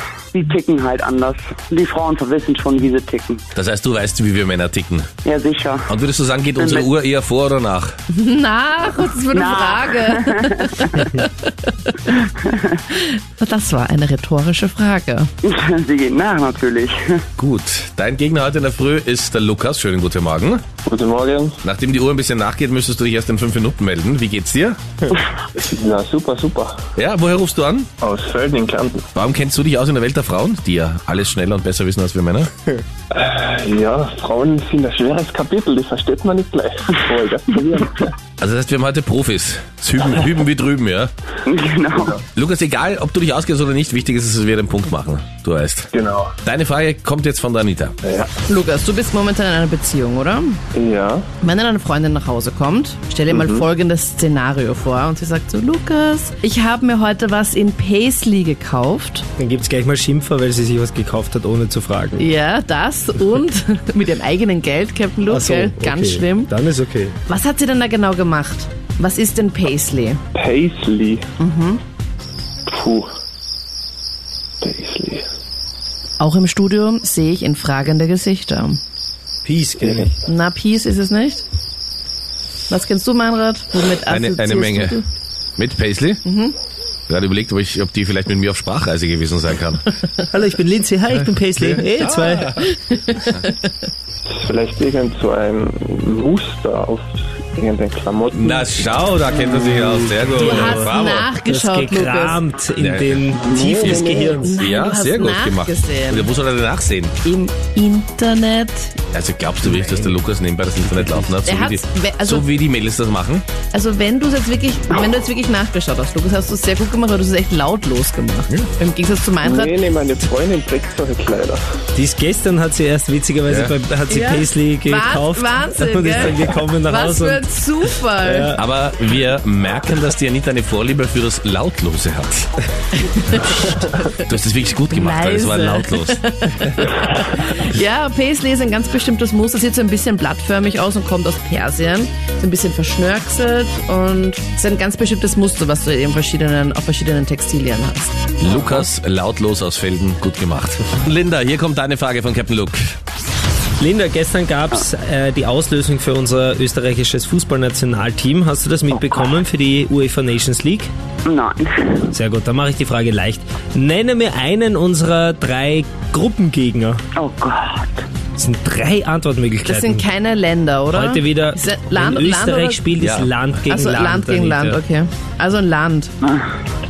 die ticken halt anders. Die Frauen wissen schon, wie sie ticken. Das heißt, du weißt, wie wir Männer ticken. Ja, sicher. Und würdest du sagen, geht unsere mit- Uhr eher vor oder nach? Na, was ist für eine Na. Frage? das war eine rhetorische Frage. sie gehen nach natürlich. Gut. Dein Gegner heute in der Früh ist der Lukas. Schönen guten Morgen. Guten Morgen. Nachdem die Uhr ein bisschen nachgeht, müsstest du dich erst in fünf Minuten melden. Wie geht's dir? Na super, super. Ja, woher rufst du an? Aus Völden in Kärnten. Warum kennst du dich aus in der Welt der Frauen, die ja alles schneller und besser wissen als wir Männer? Ja, Frauen sind ein schweres Kapitel, das versteht man nicht gleich. Aber ich werd's probieren. Also das heißt, wir haben heute Profis. Das hüben, hüben wie drüben, ja? genau. Lukas, egal, ob du dich auskennst oder nicht, wichtig ist, es, dass wir den Punkt machen. Du weißt. genau. Deine Frage kommt jetzt von der Anita. Ja. Lukas, du bist momentan in einer Beziehung, oder? ja. Wenn deine Freundin nach Hause kommt, stell dir mal Mhm. folgendes Szenario vor und sie sagt so, Lukas, ich habe mir heute was in Paisley gekauft. Dann gibt's gleich mal Schimpfer, weil sie sich was gekauft hat, ohne zu fragen. Ja, das und mit ihrem eigenen Geld, Captain Luke, Ach so, gell? ganz okay. schlimm. Dann ist okay. Was hat sie denn da genau gemacht? Was ist denn Paisley? Paisley. Mhm. Puh. Paisley. Auch im Studium sehe ich in fragende Gesichter. Peace, gell? Na, Peace ist es nicht. Was kennst du, Meinrad? Womit Eine, assoziierst eine du Mhm. Menge. die? Mit Paisley? Gerade überlegt, ob, ich, ob die vielleicht mit mir auf Sprachreise gewesen sein kann. Hallo, ich bin Lindsay. Hi, ich bin Paisley. Hey, zwei. Ist vielleicht irgend so ein Muster auf irgendeinen Klamotten. Na schau, da kennt er sich aus. Sehr gut. Du hast Bravo. Das nachgeschaut, Lukas. gekramt in Ja. den Tiefen des Gehirns. ja, du hast sehr gut gemacht. nachgesehen. Da muss man dann nachsehen. Im Internet. Also glaubst du wirklich, dass der Lukas nebenbei das Internet laufen hat? So, Er wie hat's- die, we- also- so wie die Mädels das machen? Also wenn du es jetzt wirklich, wenn du jetzt wirklich nachgeschaut hast, Lukas, hast du es sehr gut gemacht, weil du es echt lautlos gemacht. Im Gegensatz zu Meinrad. Nee, nee, meine Freundin trägt solche Kleider. Die ist gestern, hat sie erst witzigerweise Ja. bei, hat sie Ja. Paisley Wah- gekauft. Wahnsinn, und ist gell? dann gekommen nach Was für Hause. ein Zufall. Aber wir merken, dass die Anita eine Vorliebe für das Lautlose hat. Du hast es wirklich gut gemacht, weil es war Leise. lautlos. Ja, Paisley ist ein ganz bestimmtes Muster. Sieht so ein bisschen blattförmig aus und kommt aus Persien. So ein bisschen verschnörkelt und ist ein ganz bestimmtes Muster, was du eben verschiedenen, auf verschiedenen Textilien hast. Lukas, lautlos aus Felden, gut gemacht. Linda, hier kommt deine Frage von Captain Luke. Linda, gestern gab's Ah. äh, die Auslösung für unser österreichisches Fußballnationalteam. Hast du das mitbekommen für die UEFA Nations League? Nein. Sehr gut, dann mache ich die Frage leicht. Nenne mir einen unserer drei Gruppengegner. Oh Gott. Es sind drei Antwortmöglichkeiten. Das sind keine Länder, oder? Heute wieder, Ist das Land, wenn Land Österreich oder- spielt, Ja. ist Land gegen also Land. Land gegen Land, dahinter. okay. Also ein Land.